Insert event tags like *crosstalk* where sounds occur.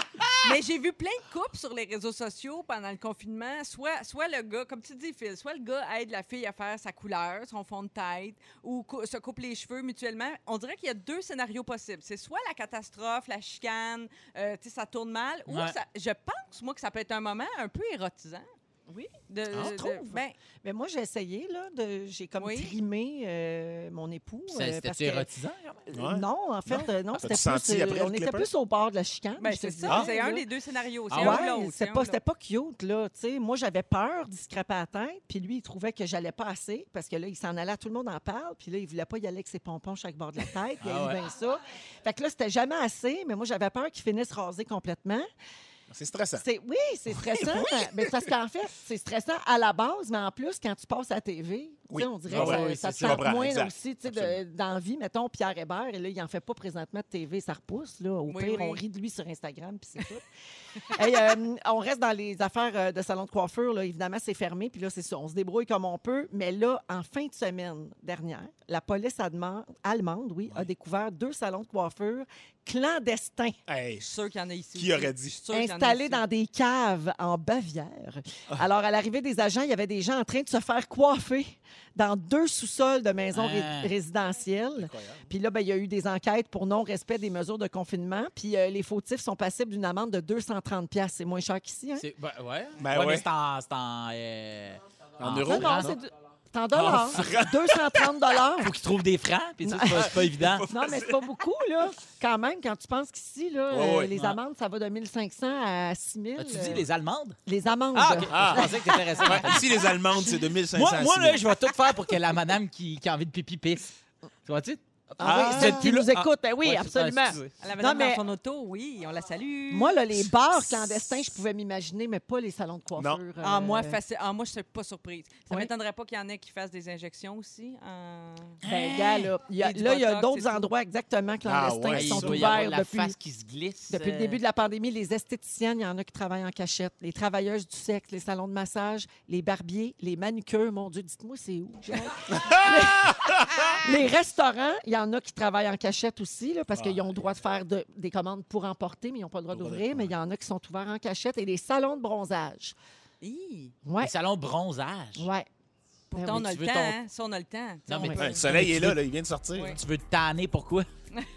Mais j'ai vu plein de couples sur les réseaux sociaux pendant le confinement. Soit, soit le gars, comme tu dis, Phil, soit le gars aide la fille à faire sa couleur, son fond de tête, ou cou- se coupe les cheveux mutuellement. On dirait qu'il y a deux scénarios possibles. C'est soit la catastrophe, la chicane, euh, tu sais, ça tourne mal, ou Ouais. ça- je pense, moi, que ça peut être un moment un peu érotisant. Oui. De, Ah, de- tu trouves? ben, Mais moi, j'ai essayé, là. de- J'ai comme Oui. trimé euh, mon époux. Ça, euh, parce C'était-tu que- érotisant? Euh, Non, en fait, Non? euh, non, Ah, c'était t'as-tu plus. senti euh, après le on était clipper? plus au bord de la chicane. ben, je te c'est dirais, ça, c'est là. un des deux scénarios. C'est Ah un ou Ouais, l'autre, c'est c'était un pas, ou c'était l'autre. pas cute, là. tu sais. Moi, j'avais peur d'y scraper la tête, puis lui, il trouvait que j'allais pas assez, parce que là, il s'en allait, tout le monde en parle, puis là, il voulait pas y aller avec ses pompons chaque bord de la tête, il Ah a eu ouais. bien ça. Fait que là, c'était jamais assez, mais moi, j'avais peur qu'il finisse rasé complètement. C'est stressant. C'est, Ben, oui, c'est stressant, mais parce qu'en fait, c'est stressant à la base, mais en plus, quand tu passes à la TV, Oui. Tu sais, On dirait Ah que ouais, ça- oui, ça c'est- se je tente comprends, moins exact, aussi. tu sais, De, absolument. dans la vie, mettons, Pierre Hébert, et là, il n'en fait pas présentement de TV, ça repousse. Là. Au Oui, pire, oui. on rit de lui sur Instagram, puis c'est tout. *laughs* Hey, euh, on reste dans les affaires euh, de salon de coiffure. Là. Évidemment, c'est fermé, puis là, c'est ça, on se débrouille comme on peut. Mais là, en fin de semaine dernière, la police allemande, allemande oui, a découvert deux salons de coiffure clandestins Hey, Je suis sûr qu'il y en a ici. Qui aussi. aurait dit? Je suis sûr qu'il y en a installés ici. dans des caves en Bavière. Ah. Alors, à l'arrivée des agents, il y avait des gens en train de se faire coiffer dans deux sous-sols de maisons ré- Ah. résidentielles. incroyable. Puis là, ben, il y a eu des enquêtes pour non-respect des mesures de confinement. Puis euh, les fautifs sont passibles d'une amende de 230 pièces. C'est moins cher qu'ici. Hein? C'est- ben, ouais. Ben Ouais, mais ouais. c'est en. C'est en, euh, En Non, euros? non, francs, c'est du- c'est en dollars. *laughs* 230 dollars. hein? Faut qu'ils trouvent des francs, puis ça, c'est pas, c'est pas évident. Non, mais c'est pas beaucoup, là. Quand même, quand tu penses qu'ici, là, Ouais, euh, ouais. les Ouais. Ah. amendes, ça va de 1500 à 6000. As-tu euh, dit les Allemandes? les amendes. Ah, ok. Je pensais que t'étais resté. Ouais, ici, les Allemandes, c'est 2500. Moi, moi là, 6000. je vais tout faire pour que la madame qui, qui a envie de pipi pisse. Tu vois-tu? Ah, Ah, oui, celle qui là- nous écoute, ben oui, Ouais, absolument. ah, excusez. La madame Non, mais- dans son auto, oui, on la salue. Moi, là, les bars clandestins, je pouvais m'imaginer, mais pas les salons de coiffure. Non. euh, ah, moi, faci- ah, moi, je suis pas surprise. Ça Oui. m'étonnerait pas qu'il y en ait qui fassent des injections aussi. euh, Ben, gars, là, il y a, Et du là, il y a Botox, d'autres c'est tout. endroits exactement clandestins ouais, qui Il sont doit y avoir ouverts la depuis, face qui se glisse. euh, depuis le début de la pandémie. Les esthéticiennes, il y en a qui travaillent en cachette. Les travailleuses du sexe, les salons de massage, les barbiers, les manucures. Mon Dieu, dites-moi, c'est où? Jacques? les, les restaurants, il y en a qui travaillent en cachette aussi, là, parce qu'ils ont le droit de faire de- des commandes pour emporter, mais ils n'ont pas le droit Pas le droit d'ouvrir. Mais il y en a qui sont ouverts en cachette. Et les salons de bronzage. hi. Ouais. Le salon bronzage. Ouais. Ben Pourtant, oui. on a Tu le veux temps. ton- hein. Si on a le temps. tu sais, Non, mais- on peut- Ouais, le soleil est là, là, il vient de sortir. Oui. Tu veux te tanner, pourquoi?